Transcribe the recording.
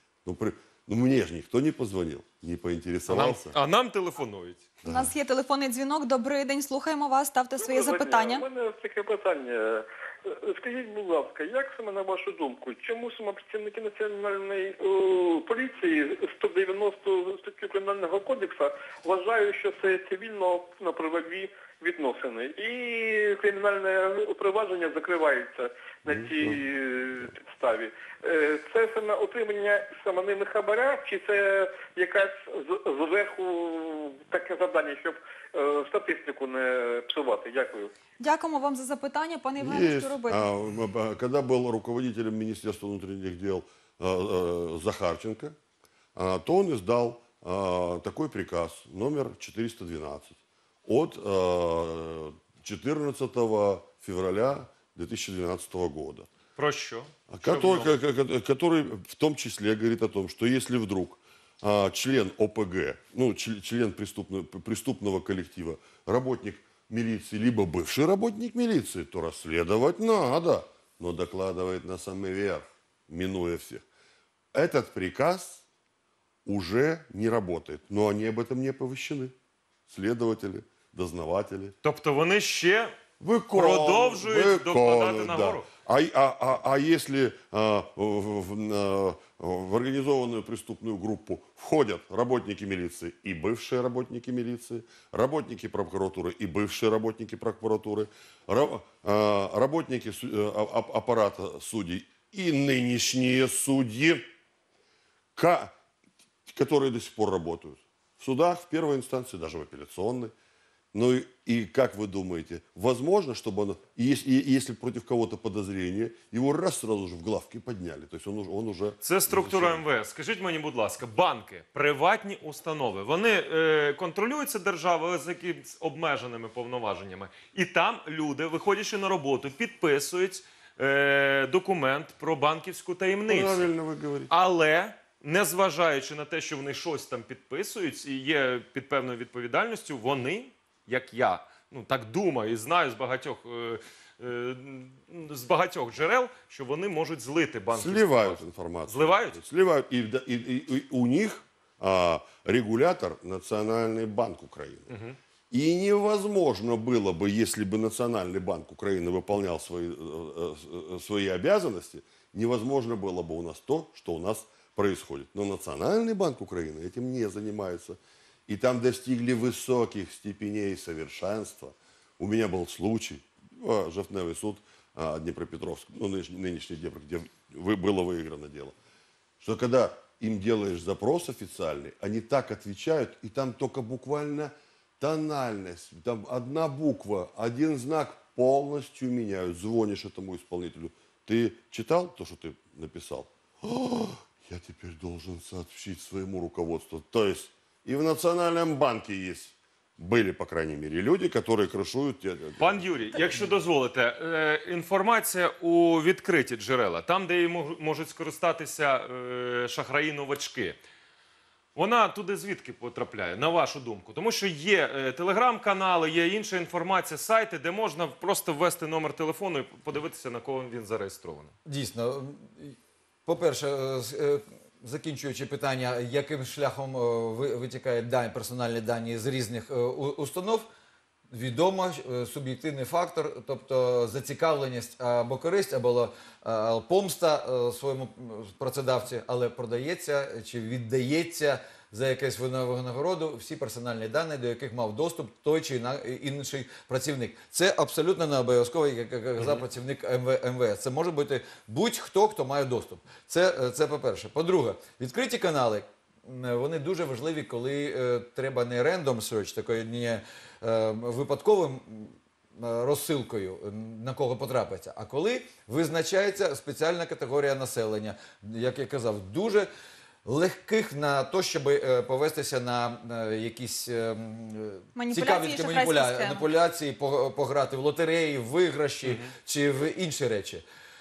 Ну, при... ну мне же никто не позвонил, не поинтересовался. А нам, а нам телефонують. У нас есть телефонный дзвінок. Добрый день, слухаємо вас, ставте ну, свои запитания. У мене таке. Е, Скажіть, будь ласка, як саме на вашу думку, чому саме працівники національної о, поліції 190 статтю кримінального кодексу вважають, що це цивільно на правові відносини, і кримінальне провадження закривається на цій е, підставі. Е, Це саме отримання саме ними хабаря, чи це якась зверху таке завдання, щоб е, статистику не псувати? Дякую. Дякуємо вам за запитання. Пане Євгене, що робити? А, м, а, руководителем Министерства внутренних дел а, а, Захарченко, то он издал а, такой приказ номер 412 от а, 14 февраля 2012 года. Про що? А Который, ко- который в том числе говорит о том, что если вдруг а, член ОПГ, ну, чл- член преступного, преступного коллектива, работник милиции, либо бывший работник милиции, то расследовать надо, но докладывает на самый верх, минуя всех. Этот приказ уже не работает, но они об этом не оповещены. Следователи, дознаватели. Тобто вони ще Виконують, продовжують докладати виконують, нагору? А, а, а, а если а, в, в- на- в организованную преступную группу входят работники милиции и бывшие работники милиции, работники прокуратуры и бывшие работники прокуратуры, ра- а, работники су- э, а- а- аппарата судей и нынешние судьи, ка- которые до сих пор работают в судах, в первой инстанции, даже в апелляционной. Ну и как вы думаете, возможно, чтобы он, если, если против кого-то подозрение, его раз сразу же в главки подняли. То есть он, он уже... Це структура МВС. Скажіть мені, будь ласка, банки, приватні установи, вони е, контролюються державою але з якимись обмеженими повноваженнями. І там люди, виходячи на роботу, підписують е, документ про банківську таємницю. Правильно ви говорите. Але незважаючи на те, що вони щось там підписують і є під певною відповідальністю, вони як я. Ну так думаю і знаю з багатьох е, е, з багатьох джерел, що вони можуть злити банки. Сливают інформацію. Зливають? Сливают. І да- и- и- у них а, регулятор Національний банк Украины. И невозможно было бы, если бы Национальный банк Украины выполнял свои, е, е, свои обязанности, невозможно было бы у нас то, что у нас происходит. Но Национальный банк Украины этим не занимается. И там достигли высоких степеней совершенства. У меня был случай, Жовтневый суд а, Днепропетровск, ну, нынешний, нынешний Днепр, где было выиграно дело, что когда им делаешь запрос официальный, они так отвечают, и там только буквально тональность, там одна буква, один знак полностью меняют. Звонишь этому исполнителю. Ты читал то, что ты написал? «О, я теперь должен сообщить своему руководству. То есть и в Национальном банке есть. Были, по крайней мере, люди, которые крышують. Пан Юрій, якщо дозволите, е, інформація у відкриті джерела, там, де її можуть скористатися е, шахраї-новачки. Вона туди звідки потрапляє, на вашу думку? Тому що є е, телеграм-канали, є інша інформація, сайти, де можна просто ввести номер телефону і подивитися, на кого він зареєстрований. Дійсно, по-перше, закінчуючи питання, яким шляхом е, ви- витікають дані, персональні дані з різних е, установ, відомо е, суб'єктивний фактор, тобто зацікавленість або користь, або помста своєму працедавці, але продається чи віддається за якесь вина- винагороду всі персональні дані, до яких мав доступ той чи інший працівник. Це абсолютно не обов'язково, як казав працівник МВ, МВС. Це може бути будь-хто, хто має доступ. Це, е, це по-перше. По-друге, відкриті канали. Вони дуже важливі, коли е, треба не random search, такою не е, випадковим е, розсилкою, на кого потрапиться, а коли визначається спеціальна категорія населення, як я казав, дуже легких на то, щоб е, повестися на е, якісь е, м, е, цікаві маніпуляції, пограти в лотереї, в виграші чи в інші речі.